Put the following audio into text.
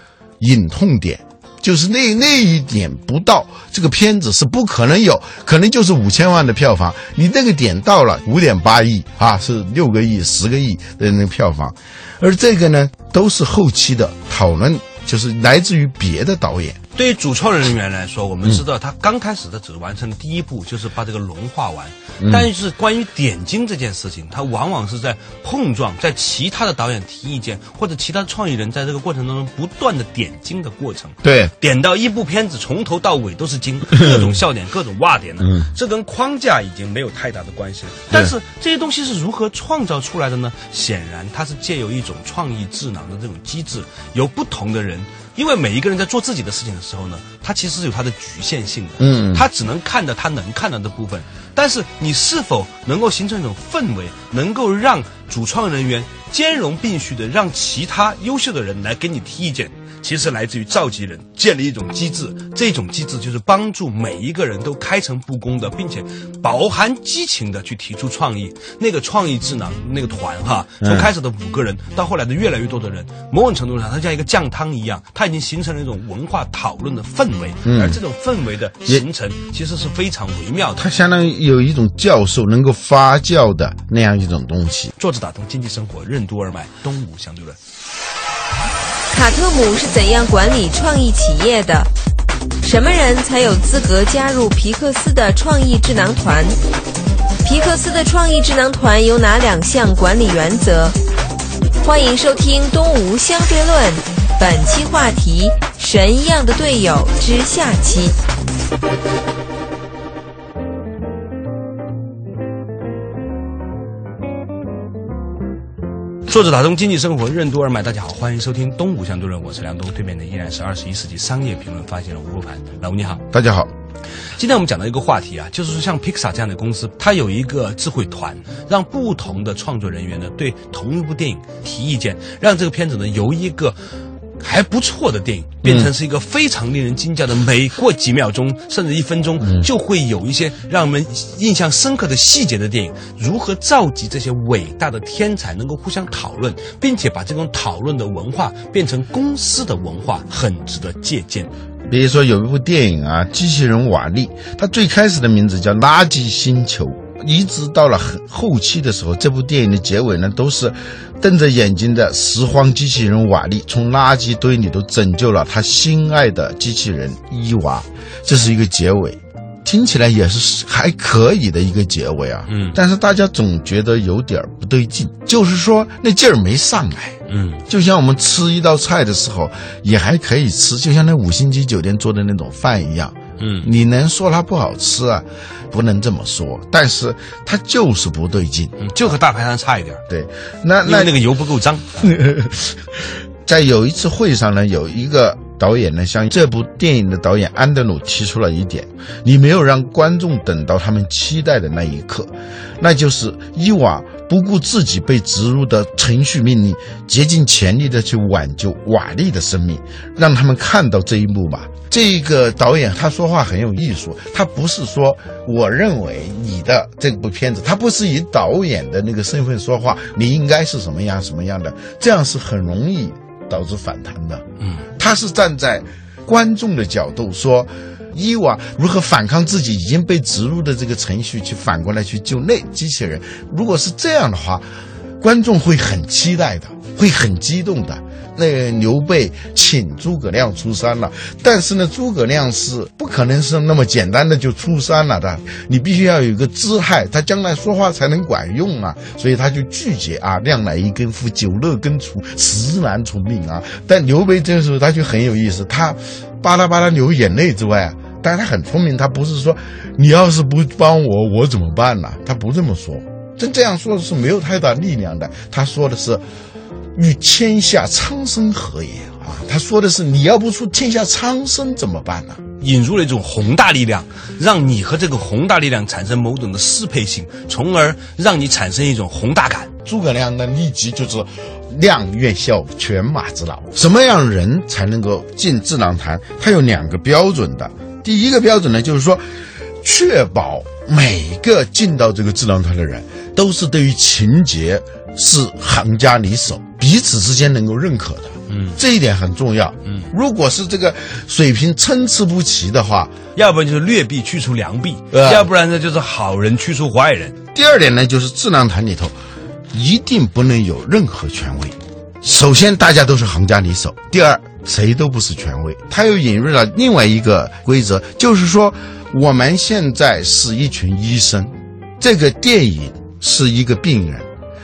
隐痛点。就是那那一点不到，这个片子是不可能有，可能就是五千万的票房。你那个点到了五点八亿啊，是六个亿、十个亿的那个票房，而这个呢，都是后期的讨论，就是来自于别的导演。对于主创人员来说，我们知道他刚开始的只完成第一步，就是把这个龙画完。但是关于点睛这件事情，他往往是在碰撞，在其他的导演提意见或者其他创意人在这个过程当中不断的点睛的过程。对，点到一部片子从头到尾都是精，各种笑点、各种哇点的。这跟框架已经没有太大的关系了。但是这些东西是如何创造出来的呢？显然，它是借由一种创意智囊的这种机制，由不同的人。因为每一个人在做自己的事情的时候呢，他其实是有他的局限性的，嗯，他只能看到他能看到的部分。但是你是否能够形成一种氛围，能够让主创人员兼容并蓄的让其他优秀的人来给你提意见？其实来自于召集人建立一种机制，这种机制就是帮助每一个人都开诚布公的，并且饱含激情的去提出创意。那个创意智囊那个团哈，从开始的五个人到后来的越来越多的人，某种程度上，它像一个酱汤一样，它已经形成了一种文化讨论的氛围。而这种氛围的形成，其实是非常微妙的。它相当于有一种教授能够发酵的那样一种东西。坐着打通经济生活，任督二脉，东吴相对论。卡特姆是怎样管理创意企业的？什么人才有资格加入皮克斯的创意智囊团？皮克斯的创意智囊团有哪两项管理原则？欢迎收听《东吴相对论》，本期话题：神一样的队友之下期。作者打通经济生活任督二脉，大家好，欢迎收听东吴相对论，我是梁东，对面的依然是二十一世纪商业评论发行人吴伯凡，老吴你好，大家好。今天我们讲到一个话题啊，就是说像 Pixar 这样的公司，它有一个智慧团，让不同的创作人员呢对同一部电影提意见，让这个片子呢由一个。还不错的电影，变成是一个非常令人惊讶的。每过几秒钟，甚至一分钟，就会有一些让我们印象深刻的细节的电影。如何召集这些伟大的天才，能够互相讨论，并且把这种讨论的文化变成公司的文化，很值得借鉴。比如说有一部电影啊，《机器人瓦力》，它最开始的名字叫《垃圾星球》。一直到了很后期的时候，这部电影的结尾呢，都是瞪着眼睛的拾荒机器人瓦力从垃圾堆里头拯救了他心爱的机器人伊娃，这是一个结尾，听起来也是还可以的一个结尾啊。嗯，但是大家总觉得有点不对劲，就是说那劲儿没上来。嗯，就像我们吃一道菜的时候也还可以吃，就像那五星级酒店做的那种饭一样。嗯，你能说它不好吃啊？不能这么说，但是它就是不对劲，就和大排档差一点。对，那那那个油不够脏。在有一次会上呢，有一个导演呢，向这部电影的导演安德鲁提出了一点：你没有让观众等到他们期待的那一刻，那就是伊娃不顾自己被植入的程序命令，竭尽全力的去挽救瓦力的生命，让他们看到这一幕吧。这个导演他说话很有艺术，他不是说我认为你的这部片子，他不是以导演的那个身份说话，你应该是什么样什么样的，这样是很容易导致反弹的。嗯，他是站在观众的角度说。伊娃如何反抗自己已经被植入的这个程序，去反过来去救那机器人？如果是这样的话，观众会很期待的，会很激动的。那刘备请诸葛亮出山了，但是呢，诸葛亮是不可能是那么简单的就出山了的，你必须要有一个姿态，他将来说话才能管用啊。所以他就拒绝啊，亮乃一根夫，酒肉根除，实难从命啊。但刘备这个时候他就很有意思，他巴拉巴拉流眼泪之外啊。但是他很聪明，他不是说你要是不帮我，我怎么办呢？他不这么说，真这样说的是没有太大力量的。他说的是与天下苍生何也啊？他说的是你要不出天下苍生怎么办呢？引入了一种宏大力量，让你和这个宏大力量产生某种的适配性，从而让你产生一种宏大感。诸葛亮的，立即就是量愿效犬马之劳。什么样人才能够进智囊团？他有两个标准的。第一个标准呢，就是说，确保每个进到这个智囊团的人，都是对于情节是行家里手，彼此之间能够认可的。嗯，这一点很重要。嗯，如果是这个水平参差不齐的话，要不然就是劣币驱除良币，要不然呢就是好人驱除坏人。第二点呢，就是智囊团里头一定不能有任何权威。首先，大家都是行家里手；第二。谁都不是权威，他又引入了另外一个规则，就是说，我们现在是一群医生，这个电影是一个病人，